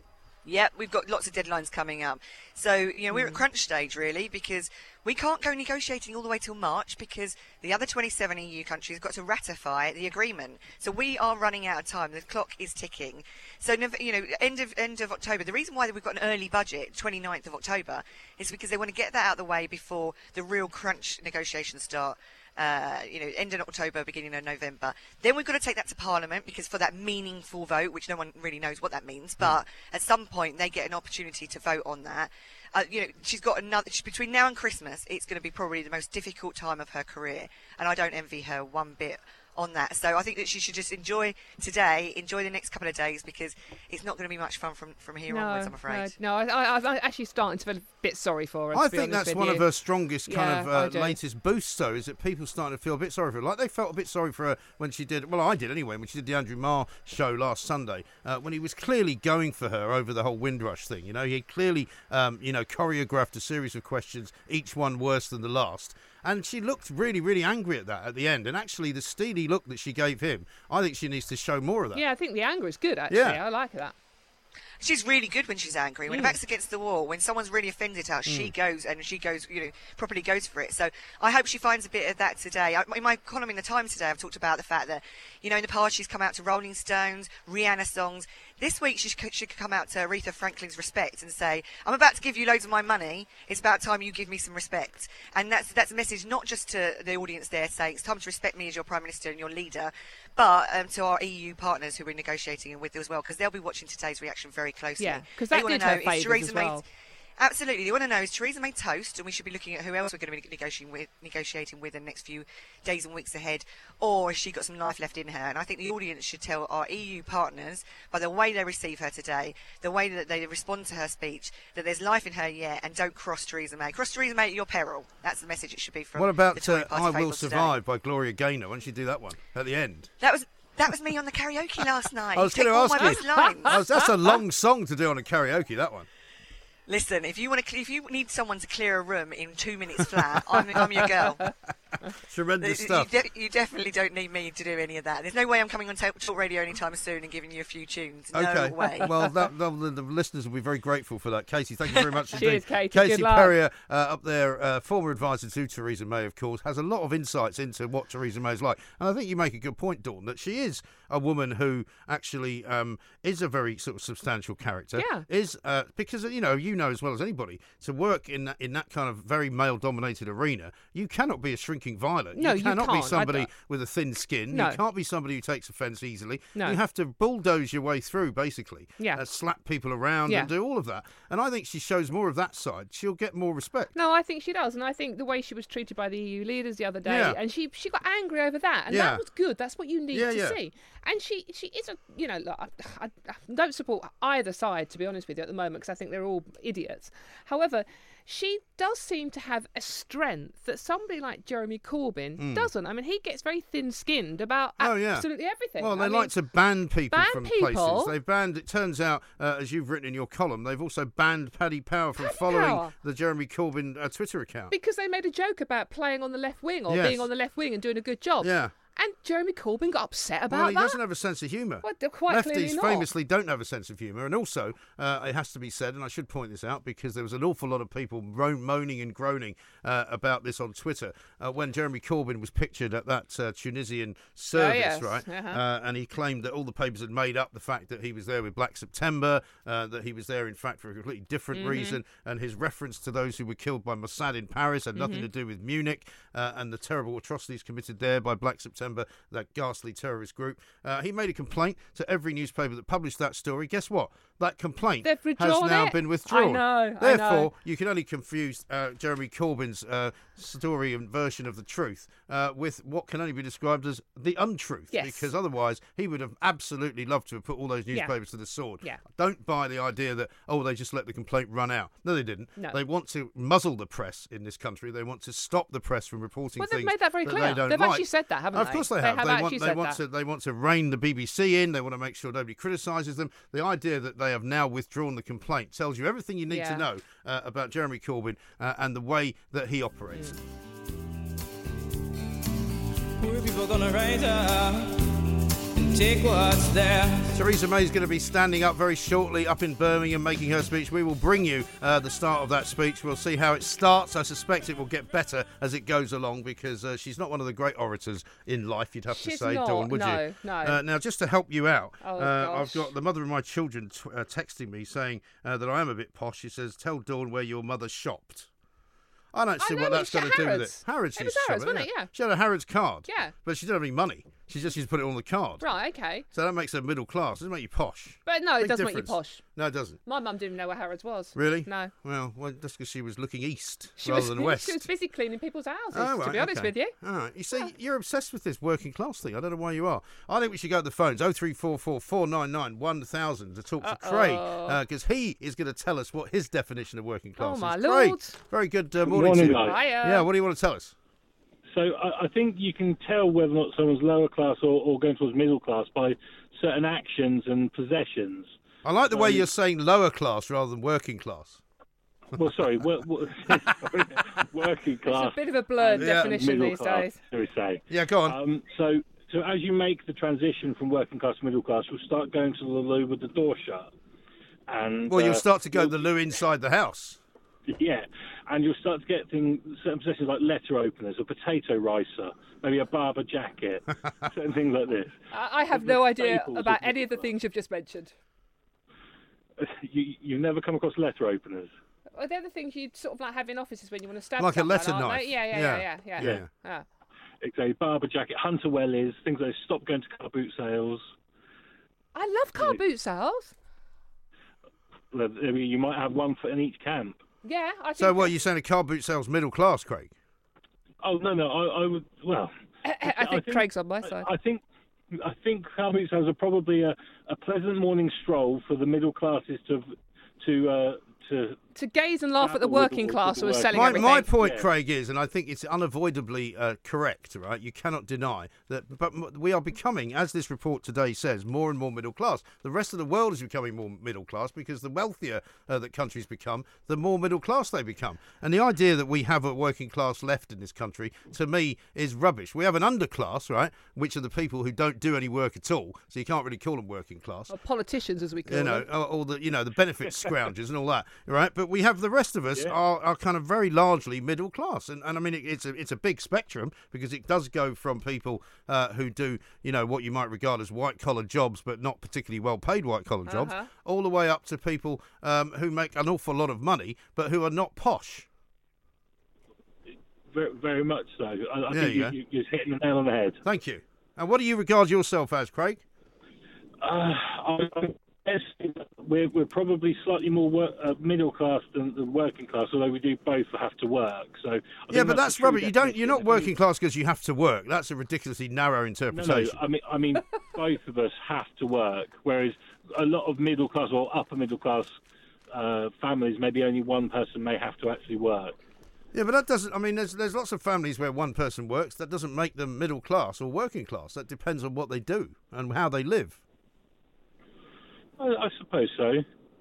Yep, we've got lots of deadlines coming up. So, you know, we're at hmm. crunch stage really because we can't go negotiating all the way till March because the other 27 EU countries have got to ratify the agreement. So we are running out of time. The clock is ticking. So, you know, end of end of October. The reason why we've got an early budget, 29th of October, is because they want to get that out of the way before the real crunch negotiations start. Uh, you know, end of October, beginning of November. Then we've got to take that to Parliament because for that meaningful vote, which no one really knows what that means, but at some point they get an opportunity to vote on that. Uh, you know, she's got another. She's, between now and Christmas, it's going to be probably the most difficult time of her career, and I don't envy her one bit on that. So I think that she should just enjoy today, enjoy the next couple of days because it's not going to be much fun from from here onwards. I'm afraid. No, no I, I, I'm actually starting to feel a bit sorry for her. I think that's one you. of her strongest kind Yeah, of uh, latest boosts, though, is that people starting to feel a bit sorry for her. Like they felt a bit sorry for her when she did, well, I did anyway, when she did the Andrew Marr show last Sunday, uh, when he was clearly going for her over the whole Windrush thing. You know, he clearly, um, you know, choreographed a series of questions, each one worse than the last. And she looked really, really angry at that at the end. And actually, the steely look that she gave him, I think she needs to show more of that. Yeah, I think the anger is good. Actually, Yeah. I like that. She's really good when she's angry. When mm. her back's against the wall, when someone's really offended her, she mm. goes and she goes, you know, properly goes for it. So I hope she finds a bit of that today. I, in my column in the Times today, I've talked about the fact that, you know, in the past she's come out to Rolling Stones, Rihanna songs. This week she should, could come out to Aretha Franklin's Respect and say, "I'm about to give you loads of my money. It's about time you give me some respect." And that's that's a message not just to the audience there saying it's time to respect me as your prime minister and your leader, but um, to our EU partners who we're negotiating with as well, because they'll be watching today's reaction very closely. Yeah, 'cause They that wanna did her know, is favours Theresa as May- well. Absolutely. You want to know is Theresa May toast, and we should be looking at who else we're going to be negotiating with, negotiating with in the next few days and weeks ahead, or has she got some life left in her? And I think the audience should tell our EU partners by the way they receive her today, the way that they respond to her speech, that there's life in her yet, and don't cross Theresa May. Cross Theresa May at your peril. That's the message it should be from. What about uh, I Will faithfuls today. Survive by Gloria Gaynor? Why don't you do that one at the end? That was that was me on the karaoke last night. I was going to ask you. lines. That's a long song to do on a karaoke, that one. Listen, if you want to, if you need someone to clear a room in two minutes flat, I'm, I'm your girl. Tremendous You, stuff. de- you definitely don't need me to do any of that. There's no way I'm coming on Talk Talk Radio anytime soon and giving you a few tunes. No Okay. way. Well, that, that- the, the listeners will be very grateful for that. Casey, thank you very much Cheers, indeed. Katie. Casey Good. Perrior, uh, up there, uh, former advisor to Theresa May, of course, has a lot of insights into what Theresa May is like. And I think you make a good point, Dawn, that she is a woman who actually um, is a very sort of substantial character. Yeah. Is uh, because you know you know as well as anybody to work in that in that kind of very male dominated arena, you cannot be a shrinking violet. No, you you cannot can't. be somebody with a thin skin. No. You can't be somebody who takes offence easily. No. You have to bulldoze your way through, basically. Yeah. Uh, slap people around Yeah. and do all of that. And I think she shows more of that side. She'll get more respect. No, I think she does, and I think the way she was treated by the EU leaders the other day, Yeah. and she she got angry over that, and Yeah. that was good. That's what you need to yeah. see. And she she is a you know I, I don't support either side to be honest with you at the moment because I think they're all idiots. However. She does seem to have a strength that somebody like Jeremy Corbyn doesn't. I mean, he gets very thin-skinned about. Oh, yeah. absolutely everything. Well, they I like mean, to ban people ban from people? places. They've banned, it turns out, uh, as you've written in your column, they've also banned Paddy Power from Paddy following Power? the Jeremy Corbyn uh, Twitter account. because they made a joke about playing on the left wing or Yes. being on the left wing and doing a good job. Yeah. And Jeremy Corbyn got upset about well, he that. doesn't have a sense of humour. Well, Lefties famously don't have a sense of humour, and also uh, it has to be said, and I should point this out because there was an awful lot of people moaning and groaning uh, about this on Twitter uh, when Jeremy Corbyn was pictured at that uh, Tunisian service, yes, right? uh-huh. Uh, and he claimed that all the papers had made up the fact that he was there with Black September, uh, that he was there in fact for a completely different Mm-hmm. reason, and his reference to those who were killed by Mossad in Paris had Mm-hmm. nothing to do with Munich uh, and the terrible atrocities committed there by Black September, that ghastly terrorist group. Uh, he made a complaint to every newspaper that published that story. Guess what? That complaint has now it. been withdrawn. I know, I Therefore, know. you can only confuse uh, Jeremy Corbyn's uh, story and version of the truth uh, with what can only be described as the untruth. Yes. Because otherwise, he would have absolutely loved to have put all those Yeah. newspapers to the sword. Yeah. Don't buy the idea that, oh, they just let the complaint run out. No, they didn't. No. They want to muzzle the press in this country. They want to stop the press from reporting Well, they've things made that very They clear. don't They've like. actually said that, haven't Of they? Course they They have. have they want, they want that. to. They want to rein the BBC in. They want to make sure nobody criticises them. The idea that they have now withdrawn the complaint tells you everything you need Yeah. to know uh, about Jeremy Corbyn uh, and the way that he operates. Poor take what's theirs. Theresa May is going to be standing up very shortly up in Birmingham making her speech. We will bring you uh, the start of that speech. We'll see how it starts. I suspect it will get better as it goes along because uh, she's not one of the great orators in life, you'd have to say, not, Dawn, would no, you? no. Uh, now, just to help you out, Oh, uh, I've got the mother of my children t- uh, texting me saying uh, that I am a bit posh. She says, Tell Dawn where your mother shopped. I don't I see know, what it that's was got to do with it. Harrods. Harrods, It was Harrods, shopping, wasn't it? Yeah. She had a Harrods card. Yeah. But she didn't have any money. She just used to put it on the card. Right, okay. So that makes her middle class. Doesn't make you posh. But no, it doesn't make you difference. posh. No, it doesn't. My mum didn't know where Harrods was. Really? No. Well, well that's because she was looking east She rather was, than west. She was busy cleaning people's houses, Oh, to right, be honest okay. with you. All right. You see, you're obsessed with this working class thing. I don't know why you are. I think we should go to the phones 0344 499 1000 to talk to Craig Uh-oh. because he is going to tell us what his definition of working class is. Oh, my is. Craig, lord. very good uh, morning, morning, to you. guys. Hiya. Yeah, what do you want to tell us? So I, I think you can tell whether or not someone's lower class or, or going towards middle class by certain actions and possessions. I like the way Um, you're saying lower class rather than working class. Well, sorry, wor- wor- sorry, working class. It's a bit of a blurred Yeah, definition middle these class, days. shall say? Yeah, go on. Um, so, so as you make the transition from working class to middle class, you'll start going to the loo with the door shut, and well, you'll uh, start to go to the loo inside the house. Yeah, and you'll start to get things, certain possessions like letter openers, a potato ricer, maybe a Barbour jacket, certain things like this. I, I have no idea about any of the things you've just mentioned. You, you've never come across letter openers. Well, they're the things you'd sort of like have in offices when you want to stab Like a letter aren't knife. They? Yeah, yeah, Yeah. yeah, yeah, Yeah. yeah. Ah. It's a Barbour jacket, Hunter wellies, things like stop going to car boot sales. I love car boot sales. I mean, You might have one for in each camp. Yeah, I think. So, what, you're saying a car boot sells middle class, Craig? Oh no, no, I, I would. Well, I, think Craig's on my I- side. I think I think car boot sales are probably a, a pleasant morning stroll for the middle classes to to uh, to. To gaze and laugh at the working the- class with who are selling My, everything. my point, Yeah. Craig, is, and I think it's unavoidably uh, correct, right? You cannot deny that, but we are becoming, as this report today says, more and more middle class. The rest of the world is becoming more middle class because the wealthier uh, that countries become, the more middle class they become. And the idea that we have a working class left in this country, to me, is rubbish. We have an underclass, right, which are the people who don't do any work at all, so you can't really call them working class Or politicians, as we call them. you know, them. all, all the you know the benefits scroungers and all that, right? But we have the rest of us Yeah. are, are kind of very largely middle class, and, and I mean it, it's a it's a big spectrum because it does go from people uh, who do you know what you might regard as white collar jobs, but not particularly well paid white collar jobs, Uh-huh. all the way up to people um, who make an awful lot of money but who are not posh. Very, very much so. I, I think you you, you're hitting the nail on the head. Thank you. And what do you regard yourself as, Craig? Uh, I, Guess we're, we're probably slightly more work, uh, middle class than the working class, although we do both have to work. So I Yeah, but that's true rubbish. You don't. You're not working class because you have to work. That's a ridiculously narrow No, no. interpretation. I mean, I mean, both of us have to work, whereas a lot of middle class or upper middle class uh, families, maybe only one person may have to actually work. Yeah, but that doesn't. I mean, there's there's lots of families where one person works. That doesn't make them middle class or working class. That depends on what they do and how they live. I, I suppose so.